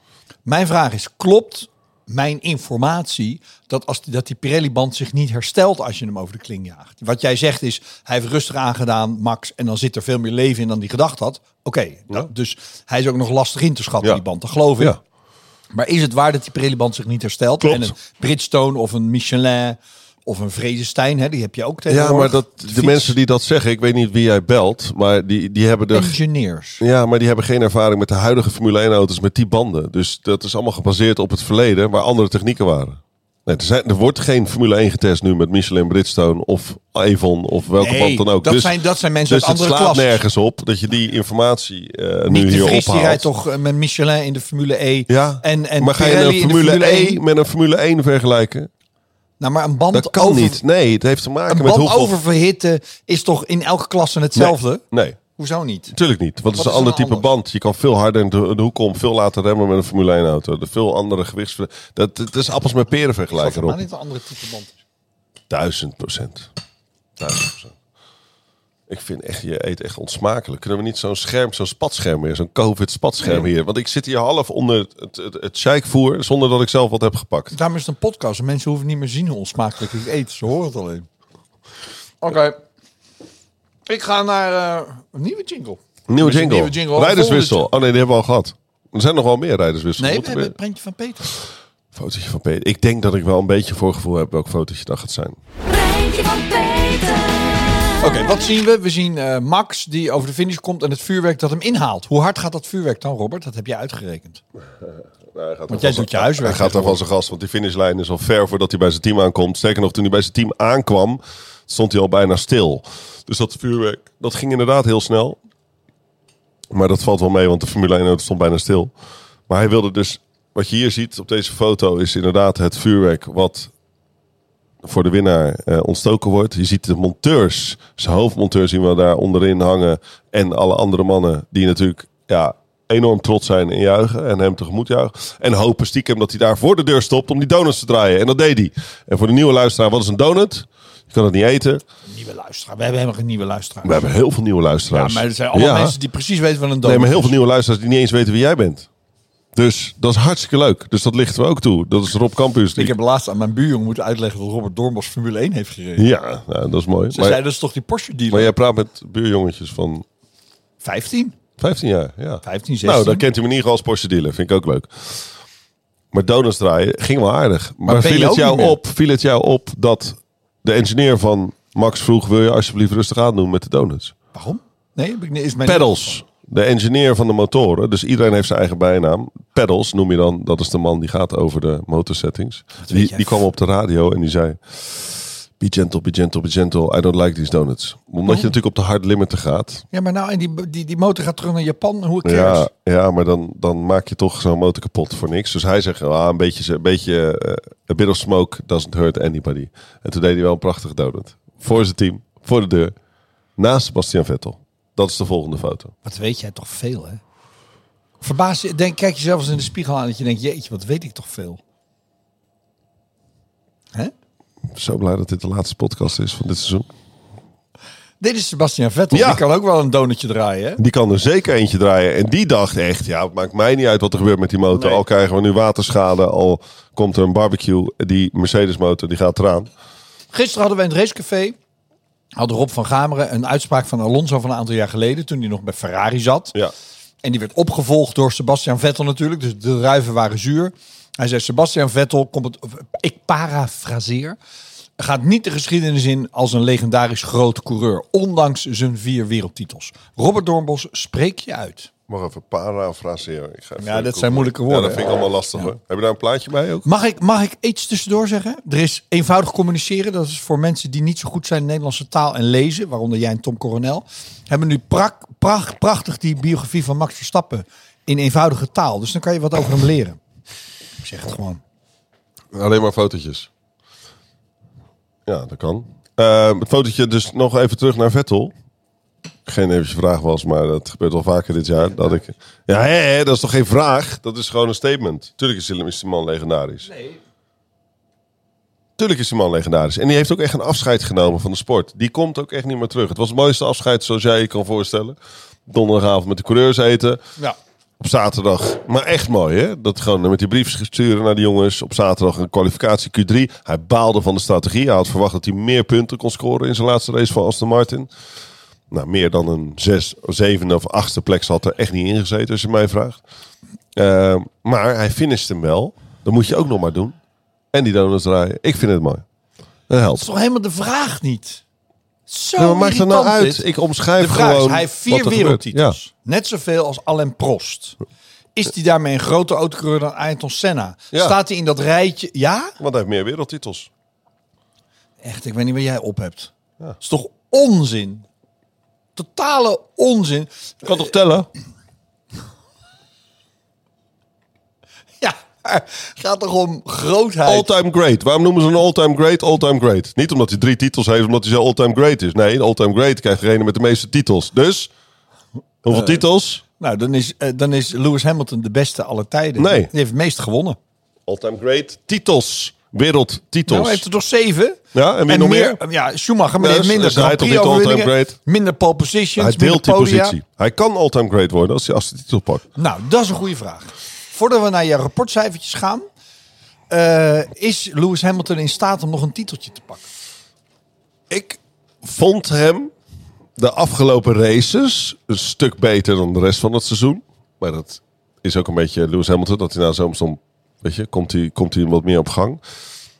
Mijn vraag is, klopt mijn informatie dat, als die, dat die Pirelli-band zich niet herstelt als je hem over de kling jaagt? Wat jij zegt is, hij heeft rustig aangedaan, Max, en dan zit er veel meer leven in dan hij gedacht had. Oké, dat- dus hij is ook nog lastig in te schatten, Ja. die band, dat geloof ik. Ja. Maar is het waar dat die Pirelli-band zich niet herstelt? Klopt. En een Bridgestone of een Michelin of een Vredestein, hè, die heb je ook Ja, tegenwoordig. maar dat, De de fiets. mensen die dat zeggen, ik weet niet wie jij belt, maar die, die hebben er. Engineers. Ja, maar die hebben geen ervaring met de huidige Formule 1 auto's met die banden. Dus dat is allemaal gebaseerd op het verleden waar andere technieken waren. Nee, er, zijn, er wordt geen Formule 1 getest nu met Michelin Bridgestone of Avon of welke Nee, band dan ook. dat, dus zijn, dat zijn mensen dus uit het andere slaat klassen. nergens op dat je die informatie eh, nu Niet de hier Vries, die rijdt ophaalt. toch eh, met Michelin in de Formule E. Ja, en, en maar ga je een de Formule, E 1? met een Formule 1 vergelijken? Nou, maar een band Dat kan over, niet. Nee, het heeft te maken Een met band hoeveel... oververhitten is toch in elke klasse hetzelfde? Nee, Hoezo niet? natuurlijk niet. Want het is een ander type anders? band. Je kan veel harder in de, de hoek om, veel later remmen met een Formule 1 auto. De veel andere gewichts... Dat, dat is appels met peren vergelijken, maar niet een andere type band is. Duizend procent. Duizend procent. Ik vind echt, je eet echt onsmakelijk. Kunnen we niet zo'n scherm, zo'n spatscherm weer, zo'n COVID-spatscherm hier? Want ik zit hier half onder het, het, het sheikvoer zonder dat ik zelf wat heb gepakt. Daarom is het een podcast. en Mensen hoeven niet meer zien hoe onsmakelijk ik eet. Ze horen het alleen. Oké. Ik ga naar eh, een nieuwe jingle. Nieuwe jingle. nieuwe jingle. Rijderswissel. Oh nee, die hebben we al gehad. Er zijn nog wel meer rijderswissels. Nee, we hebben het prentje van Peter. Fotootje van Peter. Ik denk dat ik wel een beetje voorgevoel heb welk fotootje dat gaat zijn. Prentje van Peter. Oké, wat zien we? We zien eh, Max die over de finish komt en het vuurwerk dat hem inhaalt. Hoe hard gaat dat vuurwerk dan, Robert? Dat heb jij uitgerekend. Want jij doet je huiswerk. Hij gaat daar van zijn gast, want die finishlijn is al ver voordat hij bij zijn team aankomt. Sterker nog, toen hij bij zijn team aankwam, stond hij al bijna stil. Dus dat vuurwerk, dat ging inderdaad heel snel. Maar dat valt wel mee, want de Formule 1 auto stond bijna stil. Maar hij wilde dus, wat je hier ziet op deze foto, is inderdaad het vuurwerk wat voor de winnaar eh, ontstoken wordt. Je ziet de monteurs, zijn hoofdmonteur zien we daar onderin hangen. En alle andere mannen die natuurlijk ja, enorm trots zijn en juichen. En hem tegemoet juichen. En hopen stiekem dat hij daar voor de deur stopt om die donuts te draaien. En dat deed hij. En voor de nieuwe luisteraar, wat is een donut? Je kan het niet eten. Nieuwe luisteraar. We hebben helemaal geen nieuwe luisteraars. We hebben heel veel nieuwe ja, luisteraars. maar er zijn allemaal Ja. mensen die precies weten wat een donut Nee, maar heel veel nieuwe luisteraars die niet eens weten wie jij bent. Dus dat is hartstikke leuk. Dus dat ligt er ook toe. Dat is Rob Campus. Ik heb laatst aan mijn buurjongen moeten uitleggen dat Robert Doornbos Formule 1 heeft gereden. Ja, nou, dat is mooi. Ze Maar, zei, dat is toch die Porsche dealer? maar jij praat met buurjongetjes van 15? 15 jaar. Ja. 15, 16. Nou, dan kent hij me in ieder geval als Porsche dealer. Vind ik ook leuk. Maar donuts draaien ging wel aardig. Maar, viel, het jou op, viel het jou op dat de engineer van Max vroeg... wil je alsjeblieft rustig aan doen met de donuts? Waarom? Nee, heb ik niet- is mijn Pedals. De engineer van de motoren. Dus iedereen heeft zijn eigen bijnaam. Pedals noem je dan. Dat is de man die gaat over de motorsettings. Die, die kwam op de radio en die zei... Be gentle, be gentle, be gentle. I don't like these donuts. Omdat je natuurlijk op de hard limiter gaat. Ja, maar nou, en die, die, die motor gaat terug naar Japan. Hoe cares? Ja, ja, maar dan, dan maak je toch zo'n motor kapot voor niks. Dus hij zegt, ah, een beetje, een beetje eh, a bit of smoke doesn't hurt anybody. En toen deed hij wel een prachtige donut. Voor zijn team, voor de deur, naast Sebastian Vettel. Dat is de volgende foto. Wat weet jij toch veel, hè? Verbaas je, denk, kijk jezelf eens in de spiegel aan dat je denkt, jeetje, wat weet ik toch veel. Hè? Zo blij dat dit de laatste podcast is van dit seizoen. Dit is Sebastian Vettel. Ja. Die kan ook wel een donutje draaien, hè? Die kan er zeker eentje draaien. En die dacht echt, ja, het maakt mij niet uit wat er gebeurt met die motor. Nee. Al krijgen we nu waterschade, al komt er een barbecue. Die Mercedes motor, die gaat eraan. Gisteren hadden we in het racecafé, had Rob van Gameren een uitspraak van Alonso van een aantal jaar geleden, toen hij nog bij Ferrari zat. Ja. En die werd opgevolgd door Sebastian Vettel natuurlijk. Dus de druiven waren zuur. Hij zei, Sebastian Vettel, komt het, ik parafraseer, gaat niet de geschiedenis in als een legendarisch grote coureur. Ondanks zijn vier wereldtitels. Robert Doornbos, spreek je uit. Mag even parafraseren. Ik ga even Ja, dat zijn moeilijke woorden, Ja, dat vind ik allemaal lastig hoor. Heb je daar een plaatje bij ook? Mag ik, mag ik iets tussendoor zeggen? Er is eenvoudig communiceren. Dat is voor mensen die niet zo goed zijn in Nederlandse taal en lezen. Waaronder jij en Tom Coronel. Hebben nu prak, pracht- prachtig die biografie van Max Verstappen. In eenvoudige taal. Dus dan kan je wat over hem leren. Ik zeg het gewoon. Alleen maar fotootjes. Ja, dat kan. Eh, het fotootje dus nog even terug naar Vettel. Geen je vraag was, maar dat gebeurt al vaker dit jaar. Dat ik... Ja, hè, hè, dat is toch geen vraag? Dat is gewoon een statement. Tuurlijk is die, is die man legendarisch. Nee. Tuurlijk is die man legendarisch. En die heeft ook echt een afscheid genomen van de sport. Die komt ook echt niet meer terug. Het was het mooiste afscheid zoals jij je kan voorstellen. Donderdagavond met de coureurs eten. Ja. Op zaterdag. Maar echt mooi, hè? Dat gewoon met die briefjes sturen naar de jongens. Op zaterdag een kwalificatie Q3. Hij baalde van de strategie. Hij had verwacht dat hij meer punten kon scoren in zijn laatste race van Aston Martin. Nou, meer dan een zes, zevende of achtste plek had er echt niet ingezeten, als je mij vraagt. Eh, maar hij finisht hem wel. Dat moet je ook nog maar doen. En die donuts draaien. Ik vind het mooi. Dat held. is toch helemaal de vraag niet? Zo Ja, maakt er nou uit? dit. Ik omschrijf De vraag gewoon is, hij heeft vier er wereldtitels. Net zoveel als Alain Prost. Is hij daarmee een grotere autocoureur dan Ayrton Senna? Ja. Staat hij in dat rijtje? Ja? Ja, want hij heeft meer wereldtitels. Echt, ik weet niet wat jij op hebt. Dat is toch onzin? Totale onzin. Ik kan toch tellen? Ja, maar het gaat toch om grootheid? All-time great. Waarom noemen ze een all-time great all-time great? Niet omdat hij drie titels heeft, omdat hij zo all-time great is. Nee, een all-time great krijgt degene met de meeste titels. Dus, hoeveel titels? Nou, dan is, eh, dan is Lewis Hamilton de beste aller tijden. Nee. Die heeft het meest gewonnen. All-time great titels. Wereldtitels. Nou, hij heeft er toch zeven? Ja, en wie nog meer? Ja, Schumacher, maar Ja, minder hij toch niet all-time great? minder pole positions, hij deelt die podia. positie. Hij kan all-time great worden als hij als de titel pakt. Nou, dat is een goede vraag. Voordat we naar je rapportcijfertjes gaan, eh, is Lewis Hamilton in staat om nog een titeltje te pakken? Ik vond hem de afgelopen races een stuk beter dan de rest van het seizoen. Maar dat is ook een beetje Lewis Hamilton. Dat hij nou zo soms, weet je, komt hij, komt hij wat meer op gang.